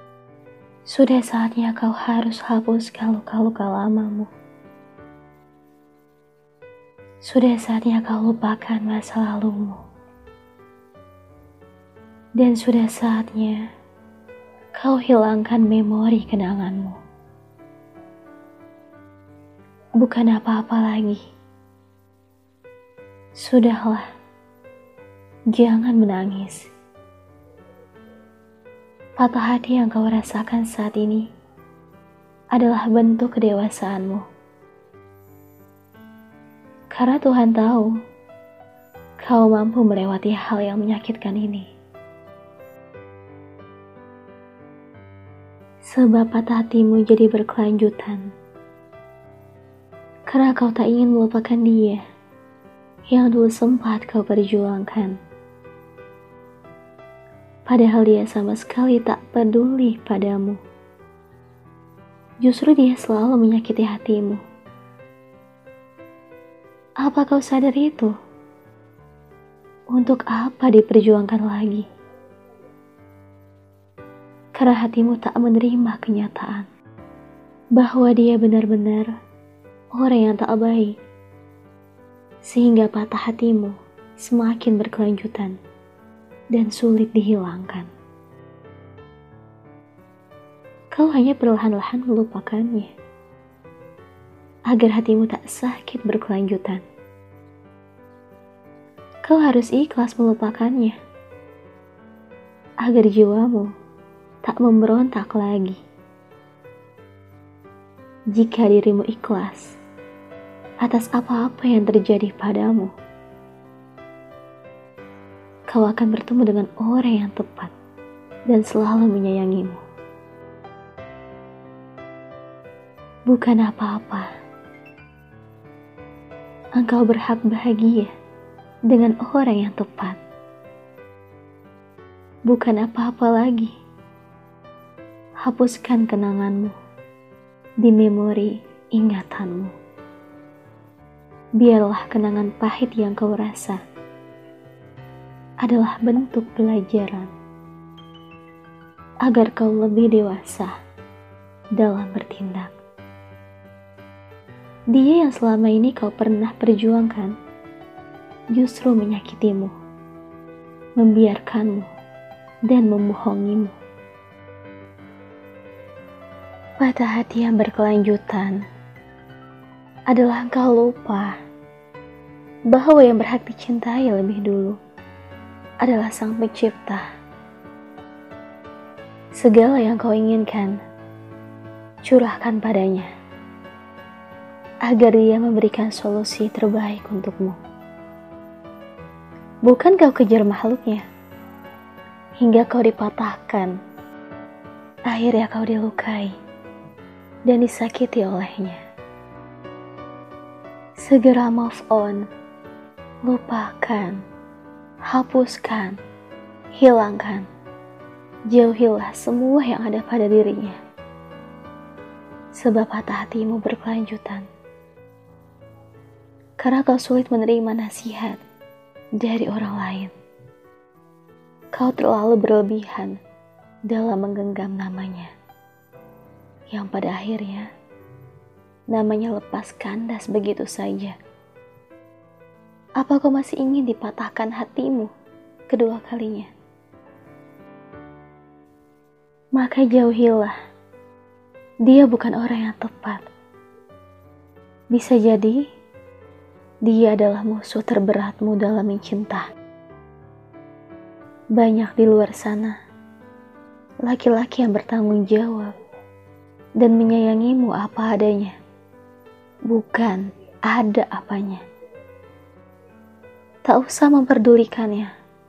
Sudah saatnya kau harus hapuskan luka-luka lamamu. Sudah saatnya kau lupakan masa lalumu. Dan sudah saatnya kau hilangkan memori kenanganmu. Bukan apa-apa lagi. Sudahlah, jangan menangis. Patah hati yang kau rasakan saat ini adalah bentuk kedewasaanmu. Karena Tuhan tahu kau mampu melewati hal yang menyakitkan ini. Sebab patah hatimu jadi berkelanjutan. Karena kau tak ingin melupakan dia yang dulu sempat kau perjuangkan padahal dia sama sekali tak peduli padamu. Justru dia selalu menyakiti hatimu. Apa kau sadar itu? Untuk apa diperjuangkan lagi? Karena hatimu tak menerima kenyataan bahwa dia benar-benar orang yang tak baik, sehingga patah hatimu semakin berkelanjutan dan sulit dihilangkan. Kau hanya perlahan-lahan melupakannya agar hatimu tak sakit berkelanjutan. Kau harus ikhlas melupakannya agar jiwamu tak memberontak lagi. Jika dirimu ikhlas atas apa-apa yang terjadi padamu, kau akan bertemu dengan orang yang tepat dan selalu menyayangimu. Bukan apa-apa. Engkau berhak bahagia dengan orang yang tepat. Bukan apa-apa lagi. Hapuskan kenanganmu di memori ingatanmu. Biarlah kenangan pahit yang kau rasa adalah bentuk pelajaran agar kau lebih dewasa dalam bertindak. Dia yang selama ini kau pernah perjuangkan justru menyakitimu, membiarkanmu, dan membohongimu. Patah hati yang berkelanjutan adalah engkau lupa bahwa yang berhak dicintai lebih dulu adalah Sang Pencipta. Segala yang kau inginkan, curahkan padanya, agar dia memberikan solusi terbaik untukmu. Bukan kau kejar makhluknya, hingga kau dipatahkan, akhirnya kau dilukai dan disakiti olehnya. Segera move on, lupakan hapuskan, hilangkan, jauhilah semua yang ada pada dirinya. Sebab patah hatimu berkelanjutan. Karena kau sulit menerima nasihat dari orang lain. Kau terlalu berlebihan dalam menggenggam namanya. Yang pada akhirnya namanya lepas kandas begitu saja. Apa kau masih ingin dipatahkan hatimu kedua kalinya? Maka jauhilah. Dia bukan orang yang tepat. Bisa jadi dia adalah musuh terberatmu dalam mencinta. Banyak di luar sana laki-laki yang bertanggung jawab dan menyayangimu apa adanya, bukan ada apanya. Tak usah memperdulikannya.